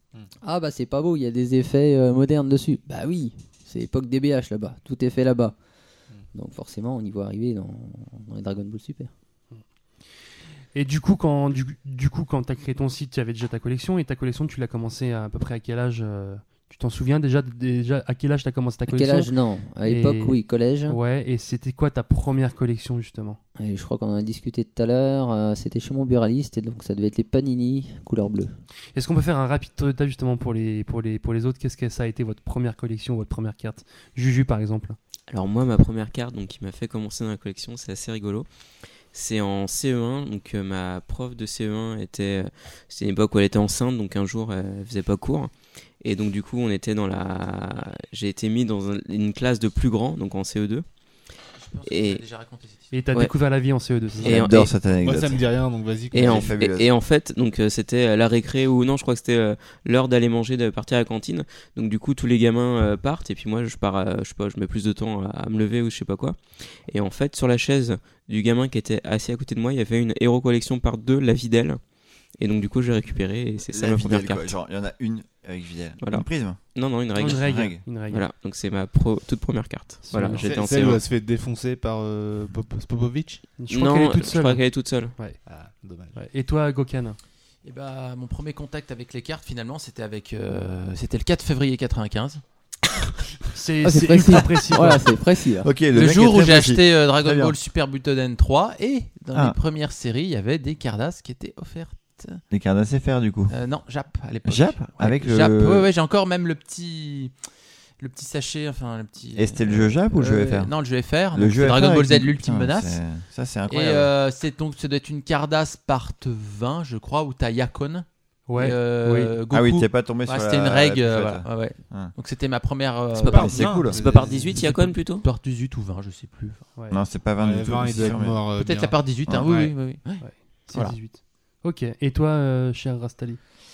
Hmm. Ah bah c'est pas beau, il y a des effets euh, modernes dessus. Bah oui, c'est époque DBH là-bas, tout est fait là-bas. Hmm. Donc forcément, on y voit arriver dans, dans les Dragon Ball Super. Et du coup, quand du, du coup, quand t'as créé ton site, tu avais déjà ta collection et ta collection, tu l'as commencé à, à peu près à quel âge euh, Tu t'en souviens déjà déjà à quel âge t'as commencé ta À quel collection âge Non, à l'époque, Et- oui, collège. Ouais. Et c'était quoi ta première collection justement Et je crois qu'on en a discuté tout à l'heure, euh, c'était chez mon buraliste, et donc ça devait être les Panini couleur bleue. Est-ce qu'on peut faire un rapide tour de table justement pour les pour les pour les autres Qu'est-ce que ça a été votre première collection, votre première carte Juju par exemple. Alors moi, ma première carte, donc qui m'a fait commencer dans la collection, c'est assez rigolo. C'est en CE1, donc euh, ma prof de CE1 était, euh, c'était une époque où elle était enceinte, donc un jour euh, elle faisait pas cours, et donc du coup on était dans la, j'ai été mis dans un- une classe de plus grand, donc en CE2. Et- déjà raconté cette histoire. Et t'as Ouais. découvert la vie en CE2. c'est ça Et- J'adore cette anecdote. Moi, ça me dit rien, donc vas-y. Et en, fabuleuse. et, et en fait, donc euh, c'était la récré ou non, je crois que c'était euh, l'heure d'aller manger, de partir à la cantine. Donc du coup, tous les gamins euh, partent et puis moi, je pars, euh, je sais pas, je mets plus de temps à, à me lever ou je sais pas quoi. Et en fait, sur la chaise du gamin qui était assis à côté de moi, il y avait une Hero Collection par 2, la Videlle. Et donc du coup, j'ai récupéré et c'est ça La ma première Videl, quoi. carte. Genre, il y en a une avec Videl. Voilà. Une prisme. Non, non, une règle. Une règle. Règle. Une règle. Voilà, donc c'est ma pro- toute première carte. C'est Voilà, bien. j'étais en Celle où CE1. elle se fait défoncer par euh, Pop- Popovic Je crois qu'elle Non, est toute je crois seule. qu'elle est toute seule. Ah, dommage. Ouais. Et toi, Gokan Et bah, mon premier contact avec les cartes, finalement, c'était avec, euh, c'était le 4 février 95. C'est Ah, c'est c'est précis. ultra précis. voilà, c'est précis là. Ok, Le, mec jour est où très j'ai précis. acheté euh, Dragon Très bien. Ball Super Butoden 3 et dans Ah. les premières séries, il y avait des Cardas qui étaient offertes. Les cartes à se faire, du coup. Euh, non, Jap à l'époque. Jap Avec le- Jap. Ouais, ouais, j'ai encore même le petit, le petit sachet, enfin le petit. Et c'était le jeu Jap ou le jeu Euh, FR Non, le jeu FR. Le donc jeu c'est Dragon FR Ball Z, avec- l'ultime Putain, menace. c'est- Ça, c'est Et incroyable. euh, c'est donc, ça doit être une Cardass part 20, je crois, où t'as Yakon. Ouais. et, euh, Goku. Ah oui, t'es pas tombé Ouais, sur c'était la- une la règle. plus euh, chouette. voilà, ouais, ouais. Ah. Donc c'était ma première. euh, C'est pas par, mais c'est cool. c'est pas par 18, il y a Con plutôt part 18 ou 20, je sais plus. Enfin, Ouais. Non, c'est pas 20 Ouais, du tout. 20, il c'est doit sûr, être mais- mort. euh, Peut-être bien. la part 18, hein, Ouais. oui, oui, oui, oui. C'est Voilà. 18. Ok. Et toi, euh, cher Rastali